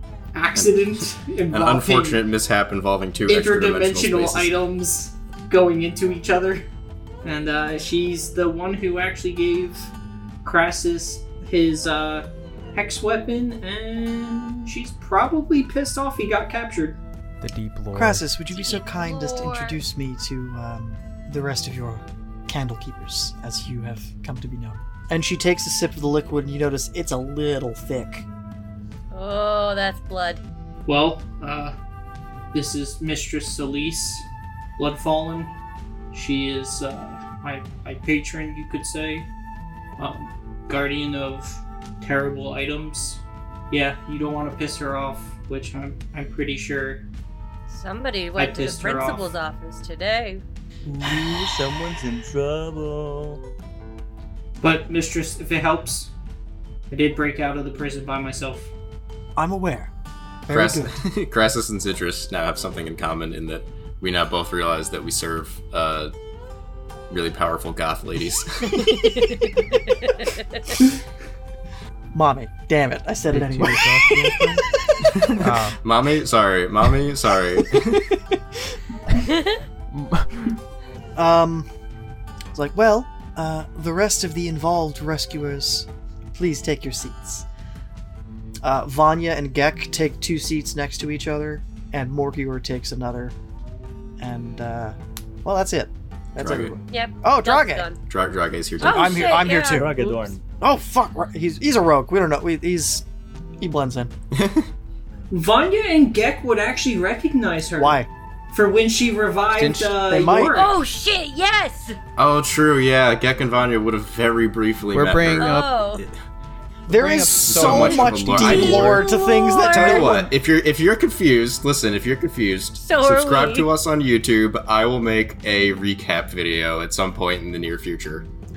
accident involving An unfortunate mishap involving two extra-dimensional interdimensional spaces. items going into each other. And uh, she's the one who actually gave Crassus his uh, hex weapon, and she's probably pissed off he got captured. The deep lore. Crassus, would you be so kind as to Lord. introduce me to um, the rest of your candle keepers, as you have come to be known? And she takes a sip of the liquid, and you notice it's a little thick. Oh, that's blood. Well, uh, this is Mistress Elise Bloodfallen. She is uh, my, my patron, you could say. Um, guardian of terrible items. Yeah, you don't want to piss her off, which I'm, I'm pretty sure. Somebody went to the pissed her principal's office today. Ooh, someone's in trouble. Oh, But, Mistress, if it helps, I did break out of the prison by myself. I'm aware. Very Crass- good. Crassus and Citrus now have something in common in that we now both realize that we serve uh, really powerful goth ladies. Mommy, damn it, I said it anyway. Uh, mommy, sorry. Mommy, sorry. Ah. Um, it's like, well, uh, the rest of the involved rescuers, please take your seats. Uh, Vanya and Gek take two seats next to each other, and Morgior takes another. And, uh, well, that's it. That's Drage. everyone. yep. Oh, that's Drage! done. Dra- Drage's here too. Oh, I'm here- shit, I'm here yeah. too. Dragadorn. Oops. Oh, fuck! right, He's, he's a rogue. We don't know. We, he's. He blends in. Vanya and Gek would actually recognize her. Why? For when she revived Since uh, they might. York. Oh shit! Yes. Oh, true. Yeah, Gek and Vanya would have very briefly We're met bringing her. up- Oh, There Bring is up so, so much, much of a lore. deep lore to things that Tell no you one. what, if you're if you're confused, listen. If you're confused, So are subscribe we. to us on YouTube. I will make a recap video at some point in the near future.